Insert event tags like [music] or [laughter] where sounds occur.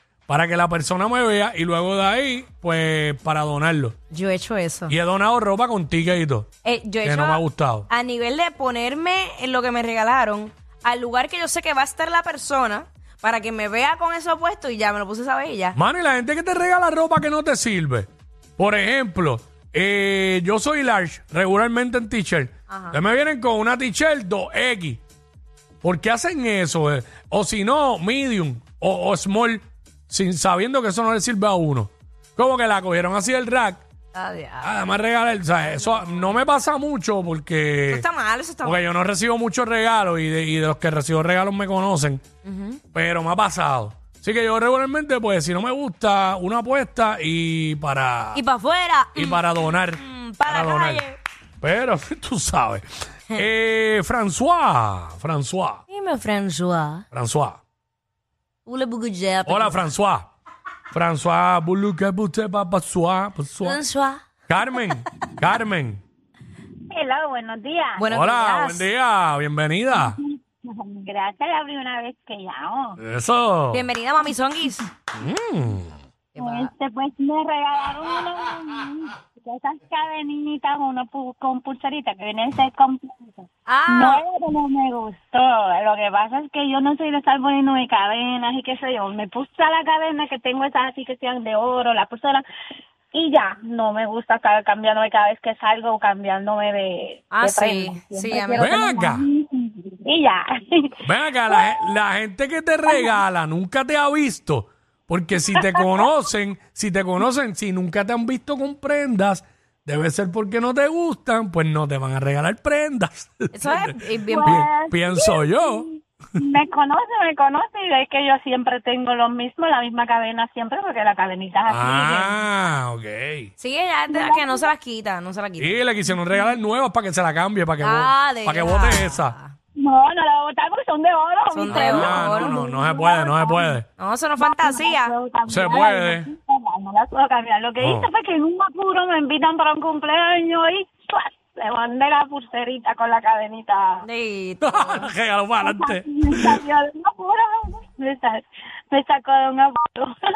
para que la persona me vea y luego de ahí, pues, para donarlo. Yo he hecho eso. Y he donado ropa con ticket y todo. Eh, yo he que hecho no me ha gustado. A nivel de ponerme en lo que me regalaron, al lugar que yo sé que va a estar la persona, para que me vea con eso puesto y ya me lo puse esa vez y ya. Mano, y la gente que te regala ropa que no te sirve. Por ejemplo, eh, yo soy large regularmente en t-shirt. Entonces me vienen con una t-shirt 2X. ¿Por qué hacen eso? eh? O si no, medium o, o small, sin sabiendo que eso no le sirve a uno. Como que la cogieron así del rack. Adiós. Además, regalar, o sea, eso no me pasa mucho porque... Eso está mal, eso está mal. Porque yo no recibo muchos regalos y de, y de los que recibo regalos me conocen, pero me ha pasado. Así que yo regularmente, pues, si no me gusta, una apuesta y para, Y para afuera. y para donar. mm, para la calle. Pero [laughs] tú sabes. Eh, François, François, Dime, François. François. Hola, Bugujet. Hola, François. François, Buluca, Butte, Papasua, Papasua. François. Carmen, Carmen. Hola, buenos días. [laughs] Buenos Hola, días. buen día, bienvenida. Gracias, la primera vez que llamo. Eso. Mm. Bienvenida, mami Songuis. ¿Qué pasa? Este, pues me regalaron unos, esas cadenitas, uno pu- con pulseritas que vienen ser con Ah, No, pero no me gustó. Lo que pasa es que yo no soy de estar poniendo mi cadenas y qué sé yo. Me puse la cadena que tengo esas así que sean de oro, la puse la... Y ya, no me gusta estar cambiándome cada vez que salgo o cambiándome de... Ah, de sí, prenda. sí, Siempre a mí- quiero Ven tener acá. la misma. Y ya. [laughs] Ven acá, la, ge- la gente que te regala nunca te ha visto. Porque si te conocen, si te conocen, si nunca te han visto con prendas, debe ser porque no te gustan, pues no te van a regalar prendas. [laughs] eso es es bien. Pi- pienso yo. Me conoce, me conoce y ve que yo siempre tengo lo mismo, la misma cadena siempre, porque la cadenita es así. Ah, ok. Sí, ella es de la que no se las quita, no se las quita. Y le quisieron regalar nuevas para que se la cambie, para que, Ah, vo- de para que verdad. bote esa. No, no la voy a botar porque son de oro. Son mi de Dios. oro. Ah, no, no, no se puede, no se puede. [laughs] No, eso no es No las fantasía. puedo cambiar, Se puede. No las puedo cambiar. Lo que No. hice fue que en un apuro me invitan para un cumpleaños y ¡pua! le mandé la pulserita con la cadenita. Sí. Regaló para adelante. Me salió de un apuro, me salió. me sacó de un apuro.